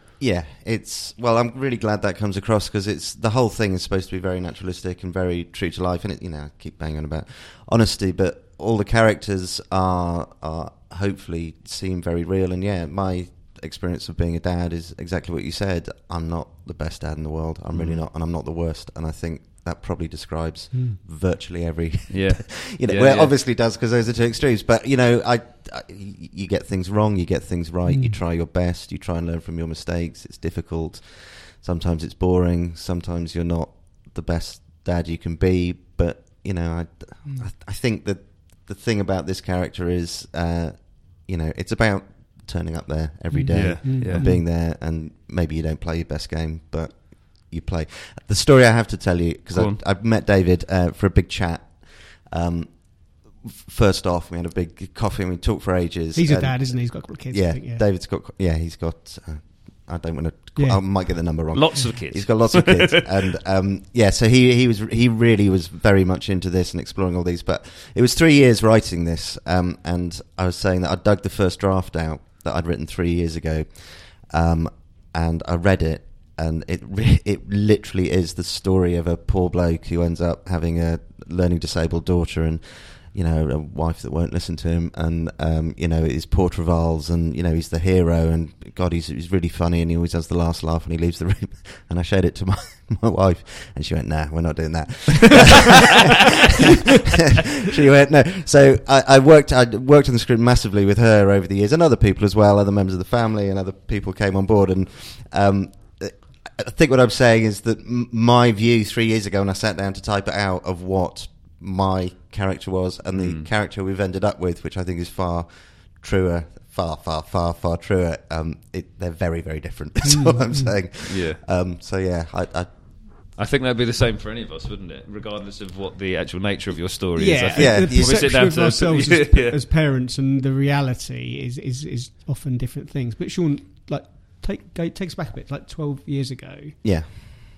Yeah, it's well. I'm really glad that comes across because it's the whole thing is supposed to be very naturalistic and very true to life, and it you know I keep banging on about honesty, but all the characters are are hopefully seem very real, and yeah, my experience of being a dad is exactly what you said. I'm not the best dad in the world. I'm really Mm. not, and I'm not the worst, and I think that probably describes virtually every Yeah. you know, Yeah, well, yeah. obviously does because those are two extremes. But you know, I, I- you get things wrong, you get things right. You Mm. try your best. You try and learn from your mistakes. It's difficult. Sometimes it's boring. Sometimes you're not the best dad you can be. But you know, I, Mm. I, think that the thing about this character is, uh, you know, it's about turning up there every Mm. Yeah, Mm. yeah. and being there. And maybe you don't play your best game, but you play. The story I have to tell you because I, on. I met David uh, for a big chat. Um, first off, we had a big coffee and we talked for ages. He's a dad, isn't he? He's got a couple of kids. I yeah, think, yeah. David's got. Yeah, he's got. Uh, I don't want to. Yeah. I might get the number wrong. Lots of kids. He's got lots of kids, and um, yeah, so he he was he really was very much into this and exploring all these. But it was three years writing this, um, and I was saying that I dug the first draft out that I'd written three years ago, um, and I read it, and it it literally is the story of a poor bloke who ends up having a learning disabled daughter and. You know, a wife that won't listen to him, and um, you know, his poor travails, and you know, he's the hero, and God, he's, he's really funny, and he always has the last laugh when he leaves the room. And I showed it to my, my wife, and she went, "Nah, we're not doing that." she went, "No." So I, I worked, I worked on the script massively with her over the years, and other people as well, other members of the family, and other people came on board, and um, I think what I'm saying is that m- my view three years ago when I sat down to type it out of what my character was and the Mm. character we've ended up with, which I think is far truer, far, far, far, far truer. Um, it, they're very, very different. That's all I'm saying. Yeah. Um, so yeah, I, I, I think that'd be the same for any of us, wouldn't it? Regardless of what the actual nature of your story is. I Yeah, think Yeah, the you- we sit perception down of to- ourselves as, Yeah. as parents and the reality is, is, is often different things. But Shaun, like, take go, take us back a bit. Like twelve years ago, yeah.